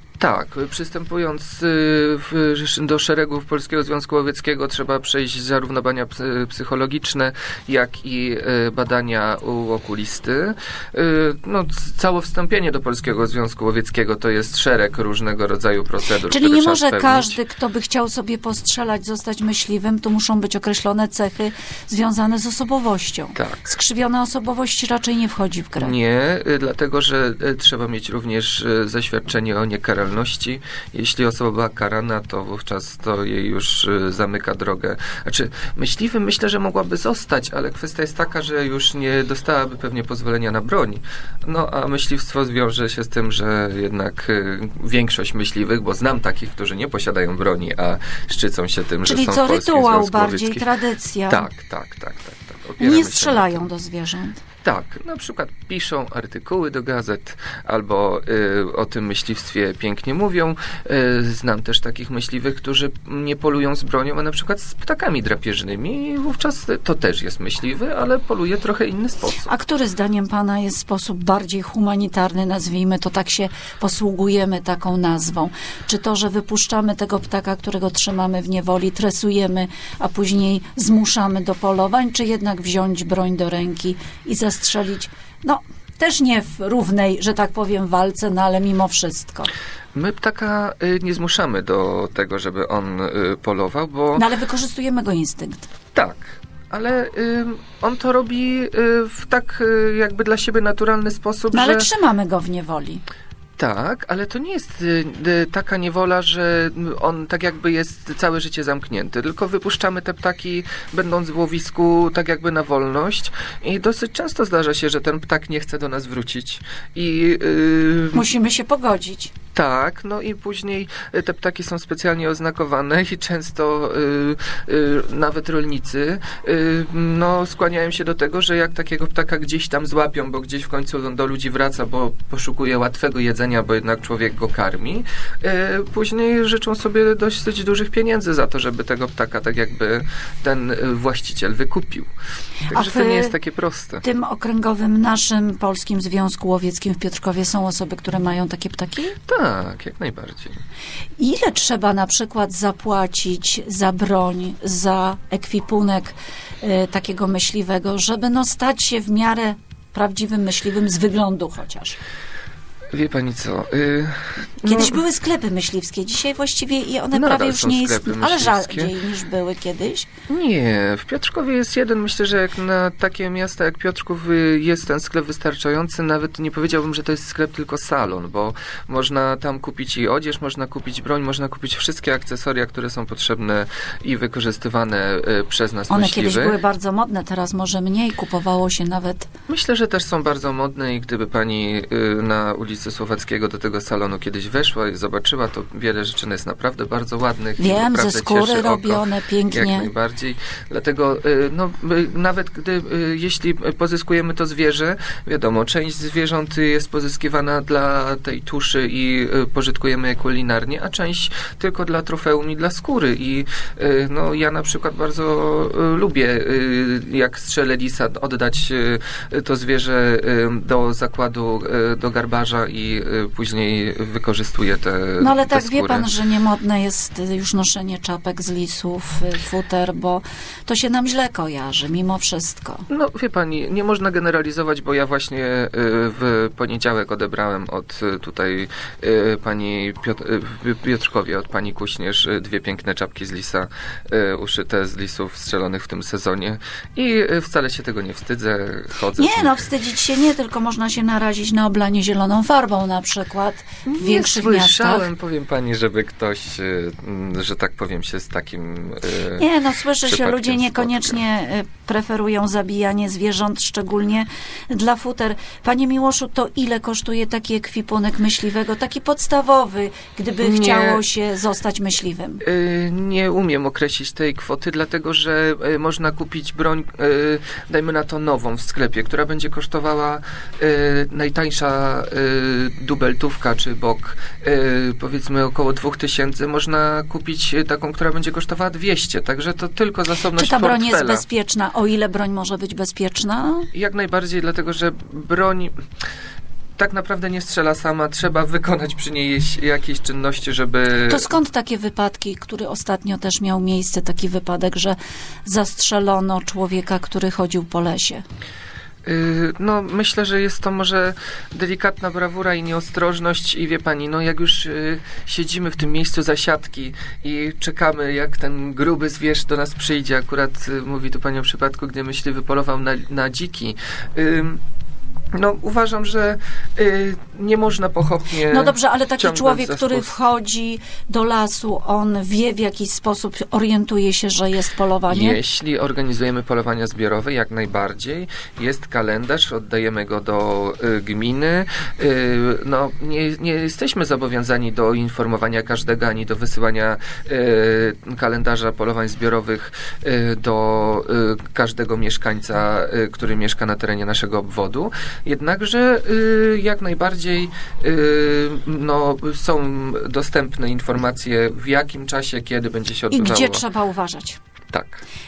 Tak, przystępując y, do szeregów Polskiego Związku Łowieckiego trzeba przejść zarówno badania psy- psychologiczne, jak i y, badania u okulisty. Y, No, całe wstąpienie do Polskiego Związku Łowieckiego to jest szereg różnego rodzaju procedur. Czyli nie może spełnić. każdy, kto by chciał sobie postrzelać, zostać myśliwym, tu muszą być określone cechy związane z osobowością. Tak. Skrzywiona osobowość raczej nie wchodzi w grę. Nie, dlatego że trzeba mieć również zaświadczenie o niekaralności. Jeśli osoba była karana, to wówczas to jej już y, zamyka drogę. Znaczy, myśliwym myślę, że mogłaby zostać, ale kwestia jest taka, że już nie dostałaby pewnie pozwolenia na broń. No a myśliwstwo zwiąże się z tym, że jednak y, większość myśliwych, bo znam takich, którzy nie posiadają broni, a szczycą się tym, Czyli że są co w Polskim rytuał bardziej, tradycja. Tak, tak, tak, tak. tak. Nie strzelają do zwierząt. Tak, na przykład piszą artykuły do gazet albo y, o tym myśliwstwie pięknie mówią. Y, znam też takich myśliwych, którzy nie polują z bronią, a na przykład z ptakami drapieżnymi i wówczas to też jest myśliwy, ale poluje trochę inny sposób. A który zdaniem pana jest sposób bardziej humanitarny, nazwijmy to, tak się posługujemy taką nazwą? Czy to, że wypuszczamy tego ptaka, którego trzymamy w niewoli, tresujemy, a później zmuszamy do polowań, czy jednak wziąć broń do ręki i zastrzelić, no, też nie w równej, że tak powiem, walce, no ale mimo wszystko. My ptaka y, nie zmuszamy do tego, żeby on y, polował, bo No ale wykorzystujemy go instynkt. tak. Ale y, on to robi w tak jakby dla siebie naturalny sposób, No ale że... trzymamy go w niewoli. Tak, ale to nie jest y, y, taka niewola, że on tak jakby jest całe życie zamknięty, tylko wypuszczamy te ptaki, będąc w łowisku, tak jakby na wolność i dosyć często zdarza się, że ten ptak nie chce do nas wrócić i y, Musimy się pogodzić. Tak, no i później y, te ptaki są specjalnie oznakowane i często y, y, nawet rolnicy y, no, skłaniają się do tego, że jak takiego ptaka gdzieś tam złapią, bo gdzieś w końcu do ludzi wraca, bo poszukuje łatwego jedzenia, bo jednak człowiek go karmi, y, później życzą sobie dosyć dużych pieniędzy za to, żeby tego ptaka tak jakby ten y, właściciel wykupił. Także to nie jest takie proste. W tym okręgowym naszym Polskim Związku Łowieckim w Piotrkowie są osoby, które mają takie ptaki? Tak, jak najbardziej. Ile trzeba na przykład zapłacić za broń, za ekwipunek y, takiego myśliwego, żeby no, stać się w miarę prawdziwym myśliwym z wyglądu chociaż? Wie pani co? Y, Kiedyś no- były sklepy myśliwskie, dzisiaj właściwie i one prawie już nie istnieją, ale rzadziej niż były kiedyś. Nie, w Piotrkowie jest jeden. Myślę, że jak na takie miasta jak Piotrków y, jest ten sklep wystarczający. Nawet nie powiedziałbym, że to jest sklep, tylko salon, bo można tam kupić i odzież, można kupić broń, można kupić wszystkie akcesoria, które są potrzebne i wykorzystywane y, przez nas One myśliwych. kiedyś były bardzo modne, teraz może mniej, kupowało się nawet Myślę, że też są bardzo modne i gdyby pani na ulicy Słowackiego do tego salonu kiedyś weszła i zobaczyła, to wiele rzeczy jest naprawdę bardzo ładnych. Wiem, ze skóry oko. robione Jak pięknie. najbardziej. Dlatego, y, no, y, nawet gdy, y, jeśli pozyskujemy to zwierzę, wiadomo, część zwierząt jest pozyskiwana dla tej tuszy i pożytkujemy je kulinarnie, a część tylko dla trofeum i dla skóry. I no, ja na przykład bardzo lubię, jak strzelę lisa, oddać to zwierzę do zakładu, do garbarza i y, później wykorzystuje te No ale te tak wie skóry. pan, że niemodne jest już noszenie czapek z lisów, y, futer, bo to się nam źle kojarzy, mimo wszystko. No, wie pani, nie można generalizować, bo ja właśnie y, w poniedziałek odebrałem od tutaj pani Piotr, Piotrkowie, od pani Kuśnierz dwie piękne czapki z lisa uszyte z lisów strzelonych w tym sezonie i wcale się tego nie wstydzę, chodzę Nie no, wstydzić się nie, tylko można się narazić na oblanie zieloną farbą na przykład w większych nie miastach. słyszałem, powiem pani, żeby ktoś, y, że tak powiem, się z takim... y, Nie, no słyszę, że przypadkiem ludzie niekoniecznie y, preferują zabijanie zwierząt, szczególnie dla futer. Panie Miłoszu, to ile kosztuje taki ekwipunek myśliwego, taki podstawowy, gdyby Nie. chciało się zostać myśliwym? Nie umiem określić tej kwoty, dlatego że można kupić broń, dajmy na to nową w sklepie, która będzie kosztowała najtańsza dubeltówka czy bok, y, powiedzmy około 2000. Można kupić y, taką, która będzie kosztowała 200, także to tylko zasobność Czy ta broń jest portfela. bezpieczna? O ile broń może być bezpieczna? Jak najbardziej, dlatego że broń tak naprawdę nie strzela sama, trzeba wykonać przy niej jakieś czynności, żeby... To skąd takie wypadki, który ostatnio też miał miejsce, taki wypadek, że zastrzelono człowieka, który chodził po lesie? Y, No, myślę, że jest to może delikatna brawura i nieostrożność i wie pani, no jak już y, siedzimy w tym miejscu zasiadki i czekamy, jak ten gruby zwierz do nas przyjdzie, akurat y, mówi tu pani o przypadku, gdzie myśliwy polował na, na dziki, no uważam, że y, nie można pochopnie No dobrze, ale taki człowiek, który wchodzi do lasu, on wie w jakiś sposób, orientuje się, że jest polowanie? Jeśli organizujemy polowania zbiorowe, jak najbardziej. Jest kalendarz, oddajemy go do y, gminy. Y, no, nie, nie jesteśmy zobowiązani do informowania każdego, ani do wysyłania y, kalendarza polowań zbiorowych y, do y, każdego mieszkańca, który mieszka na terenie naszego obwodu. Jednakże y, jak najbardziej y, no, są dostępne informacje, w jakim czasie, kiedy będzie się I odbywało. gdzie trzeba uważać? Tak.